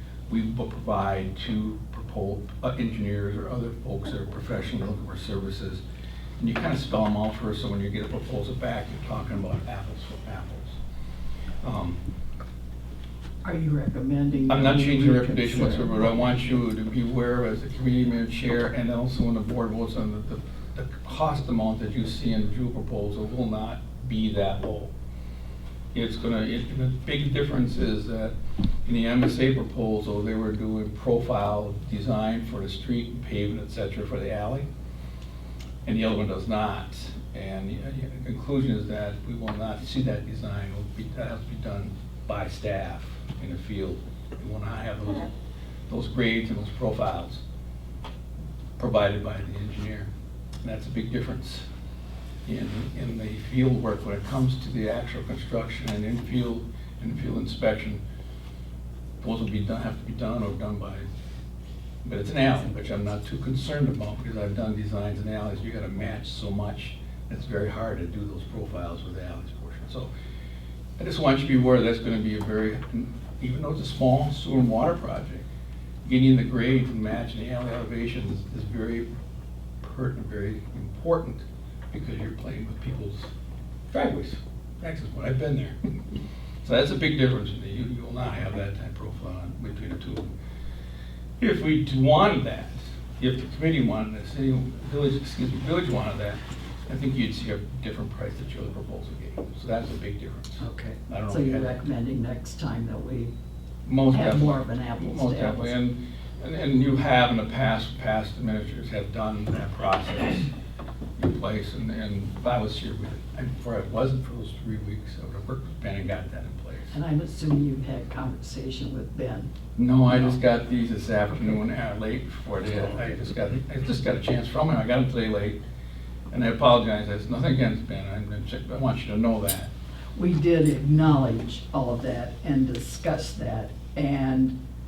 we will provide to propos- uh, engineers or other folks that are professional looking for services. And you kind of spell them out for us, so when you get a proposal back, you're talking about apples for apples. Um, Are you recommending? I'm not that we changing the reconsider? recommendation whatsoever, but I want you to be aware as the committee mayor chair and also when the board votes on the, the, the cost amount that you see in the Jewel proposal will not be that low. It's gonna, it, the big difference is that in the MSA proposal, they were doing profile design for the street and pavement, et cetera, for the alley. And the other one does not. And the uh, the conclusion is that we will not see that design, it'll be, that has to be done by staff in the field. We will not have those, those grades and those profiles provided by the engineer. And that's a big difference in, in the field work when it comes to the actual construction and in-field, in-field inspection. Those will be done, have to be done or done by, but it's an alley, which I'm not too concerned about because I've done designs in alleys. You gotta match so much. It's very hard to do those profiles with the alleys portion. So I just want you to be aware that's gonna be a very, even though it's a small sewer and water project, getting the grade to match the alley elevations is very pertinent, very important, because you're playing with people's driveways, access point, I've been there. So that's a big difference, you, you will not have that type of profile between the two of them. If we d- wanted that, if the committee wanted that, city, village, excuse me, village wanted that, I think you'd see a different price that your proposal gave, so that's a big difference. Okay, I don't know so if you you're had- recommending next time that we, Most Have definitely. more of an apples Most to definitely, apples. and, and- and you have in the past, past administrators have done that process in place, and, and if I was here, we- and for it wasn't for those three weeks, I would have worked with Ben and got that in place. and I'm assuming you've had conversation with Ben. No, I just got these this afternoon, uh, late before it hit, I just got, I just got a chance from him, I got them today late, and I apologize, it's nothing against Ben, I'm gonna check- I want you to know that. We did acknowledge all of that and discuss that, and